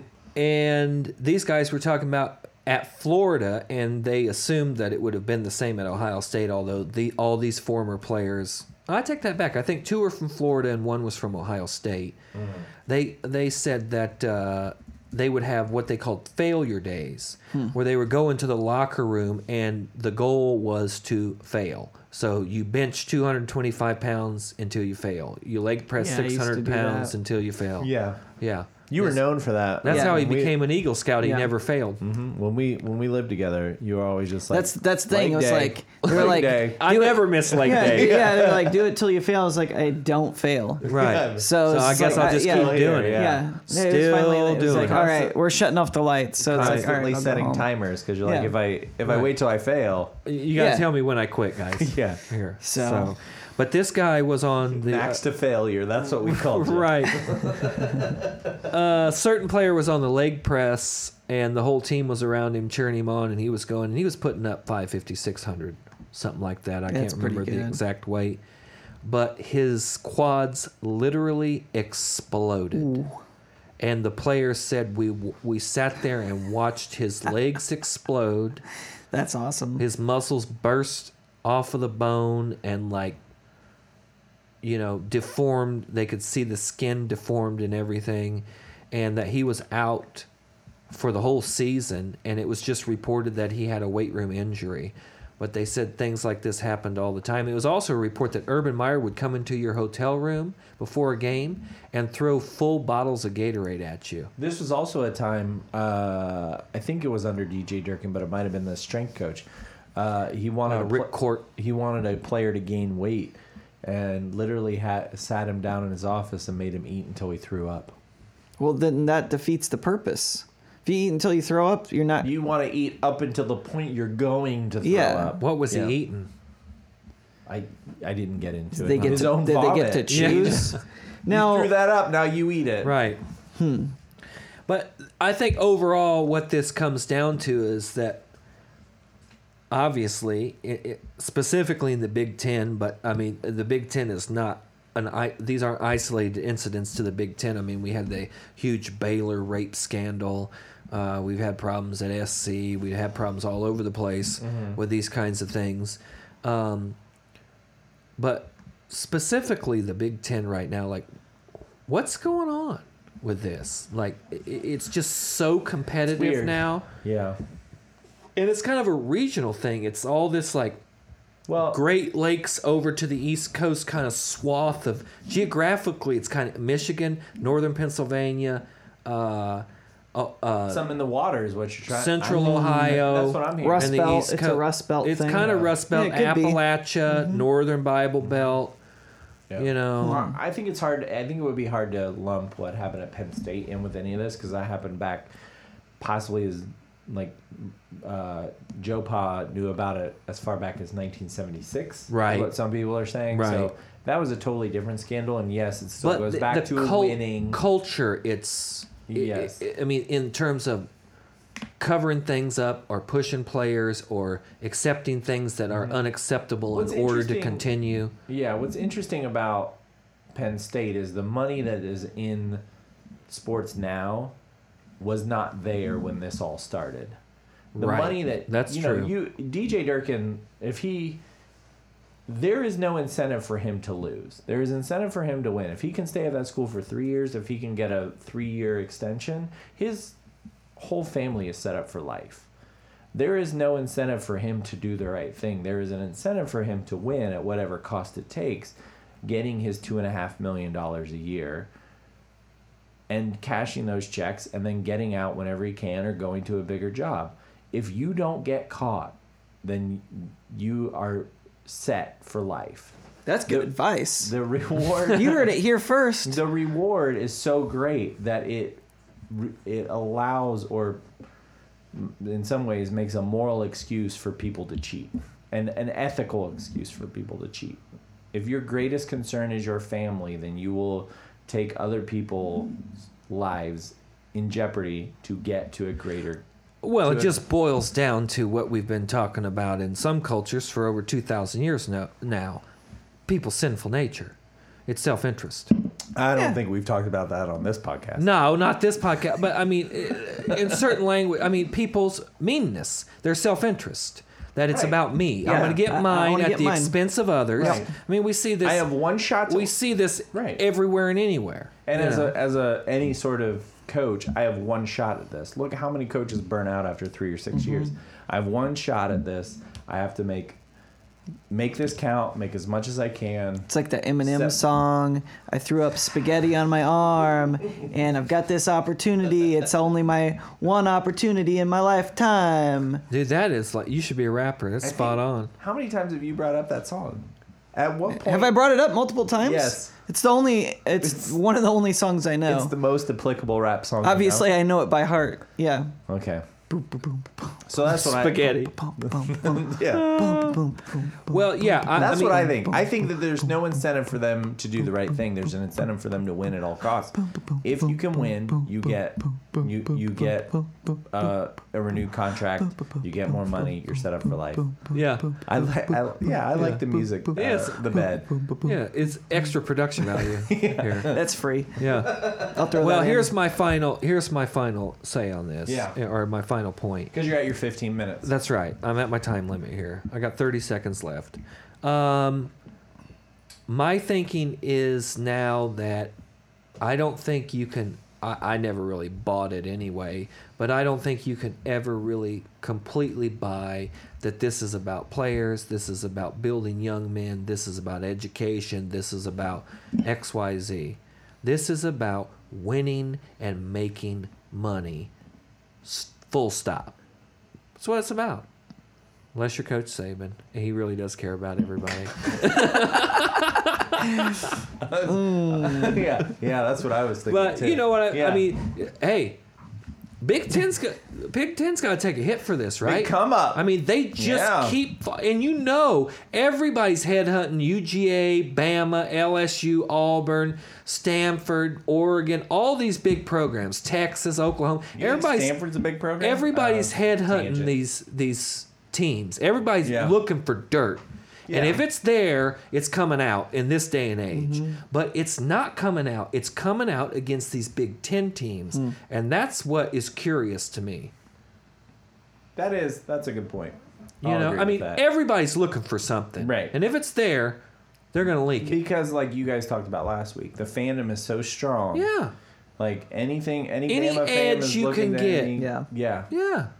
and these guys were talking about at Florida, and they assumed that it would have been the same at Ohio State, although the all these former players. I take that back. I think two were from Florida and one was from Ohio State. Mm-hmm. They they said that uh, they would have what they called failure days, Hmm. where they would go into the locker room and the goal was to fail. So you bench 225 pounds until you fail. You leg press Yeah, I used to 600 do pounds that. until you fail. Yeah. Yeah. You were That's- known for that. That's Yeah. how he When we- Mm-hmm. became an Eagle Scout. He Yeah. never failed. When we when we lived together, you were always just like That's- that's the "Leg thing, it was day, like- they were leg like- day." I never miss leg Yeah, day. yeah, they're like, do it till you fail. I was like, I don't fail. Right. So, So I it's guess like, I'll just yeah, keep doing it. yeah. Yeah. Yeah. It was finally- it Still was doing like, it. all right, we're shutting off the lights. So it's like, all constantly right, I'll go setting home. timers because you're like Yeah. if I if I Right. wait till I fail, You gotta Yeah. tell me when I quit, guys. Yeah. Here. So. So- but this guy was on the max to failure. That's what we called it. right. Uh, a certain player was on the leg press, and the whole team was around him cheering him on, and he was going, and he was putting up 550, 600, something like that. I That's can't remember pretty the good. exact weight, but his quads literally exploded. And the player said we we sat there and watched his legs explode That's awesome. his muscles burst off of the bone and like you know deformed they could see the skin deformed and everything and that he was out for the whole season and it was just reported that he had a weight room injury But they said things like this happened all the time. It was also a report that Urban Meyer would come into your hotel room before a game and throw full bottles of Gatorade at you. This was also a time, uh, I think it was under DJ Durkin, but it might have been the strength coach. Uh, he wanted Uh, a Rick Court. He wanted a player to gain weight, and literally had, sat him down in his office and made him eat until he threw up. Well, then that defeats the purpose. If you eat until you throw up, you're not. You want to eat up until the point you're going to throw Yeah. up. What was Yeah. he eating? I I didn't get into Did it. they get His to, own did they get to vomit. Yeah. choose? You now, threw that up. Now you eat it. Right. Hmm. But I think overall, what this comes down to is that obviously, it, it, specifically in the Big Ten, but I mean, the Big Ten is not an i- these aren't isolated incidents to the Big Ten. I mean, we had the huge Baylor rape scandal. Uh, we've had problems at SC. We've had problems all over the place with these kinds of things. Um, but specifically, the Big Ten right now, like what's going on with this? Like, i- i- it's just so competitive weird. now, Yeah. and it's kind of a regional thing. It's all this like Well, Great Lakes over to the East Coast kind of swath of geographically, it's kind of Michigan, Northern Pennsylvania, uh, uh, uh, some in the water is what you're trying. Central I mean, Ohio, That's what I'm hearing. Rust and the Belt, East it's a Coast. Rust Belt It's thing. kind of Rust Belt, Yeah, it could be. Mm-hmm. Appalachia, Northern Bible Belt. Yeah. You know, Well, I think it's hard. I think it would be hard to lump what happened at Penn State in with any of this because that happened back, possibly as like uh, Joe Pa knew about it as far back as 1976. is Right. What some people are saying. Right. So that was a totally different scandal, and yes, it still goes the- back the to cul- winning. culture. It's I- Yes. I, I mean, in terms of covering things up or pushing players or accepting things that are unacceptable Mm-hmm. What's in order to interesting- continue. Yeah, what's interesting about Penn State is the money that is in sports now was not there when this all started. The Right. money that That's you true. Know, you DJ Durkin, if he there is no incentive for him to lose. There is incentive for him to win. If he can stay at that school for 3 years, if he can get a 3-year extension, his whole family is set up for life there is no incentive for him to do the right thing. There is an incentive for him to win at whatever cost it takes, getting his two and a half million dollars a year and cashing those checks and then getting out whenever he can or going to a bigger job. If you don't get caught, then you are set for life. that's good advice. The reward you heard it here first. the reward is so great that it it allows or in some ways makes a moral excuse for people to cheat and an ethical excuse for people to cheat if your greatest concern is your family then you will take other people's lives in jeopardy to get to a greater Well, it to- just boils down to what we've been talking about in some cultures for over 2,000 years now, now people's sinful nature. It's self interest. i don't think we've talked about that on this podcast No, not this podcast. But I mean, i- in certain language, I mean, people's meanness, their self interest, that it's Right. about me. I'm Yeah. going to I- I get mine wanna at get the mine. expense of others. Right. I mean, we see this. i have one shot to we see this Right. everywhere and anywhere. And you as know. a as a any sort of coach, I have one shot at this. Look how many coaches burn out after three or 6 years. I have one shot at this. I have to make make this count, make as much as I can. It's like the Eminem Seven. song. I threw up spaghetti on my arm, and I've got this opportunity. It's only my one opportunity in my lifetime. dude, that is like you should be a rapper. That's spot on. How many times have you brought up that song? At what point? Have I brought it up multiple times? Yes. It's the only. It's, It's- one of the only songs I know. It's the most applicable rap song. I know. Obviously, I know it by heart. Yeah. Okay. Boom, boom, boom, boom, So that's what Spaghetti. boom, boom, boom, I, yeah. boom, boom, boom, boom. Well, yeah, I, That's I mean, what I think. I think that there's no incentive for them to do the right thing. There's an incentive for them to win at all costs. If you can win, you get you you get uh, a renewed contract. You get more money. You're set up for life. Yeah, I, li- I yeah, I like the music. uh, Yes. the bed. yeah, it's extra production value here. That's free. Yeah. I'll throw Well, that in. here's my final. Here's my final say on this. Yeah. Or my final point. Because you're at your 15 minutes. That's right. I'm at my time limit here. I got 30 seconds left. Um, my thinking is now that I don't think you can I, I never really bought it anyway. But I don't think you can ever really completely buy that this is about players, this is about building young men, this is about education, this is about XYZ. This is about winning and making money. S- Full stop. That's what it's about. Unless you're Coach Saban, and he really does care about everybody. yeah, yeah, that's what I was thinking. But too. you know what I, Yeah. I mean? Hey, Big Ten's go- Big Ten's got to take a hit for this, right? come up. I mean, they just Yeah. keep, fu- and you know, everybody's headhunting UGA, Bama, LSU, Auburn, Stanford, Oregon, all these big programs, Texas, Oklahoma. You think everybody's Stanford's a big program. everybody's Uh, headhunting tangent. these these teams. Everybody's Yeah. looking for dirt. And Yeah. Mm-hmm. if it's there, it's coming out in this day and age. But it's not coming out. It's coming out against these Big Ten teams. Mm. And that's what is curious to me. That is, that's a good point. You I'll know, agree I with mean, that. everybody's looking for something. Right. And if it's there, they're going to leak it. because like you guys talked about last week, the fandom is so strong. Yeah. Like anything, any, Any Bama fan edge is you looking can to get. any- Yeah. yeah, Yeah.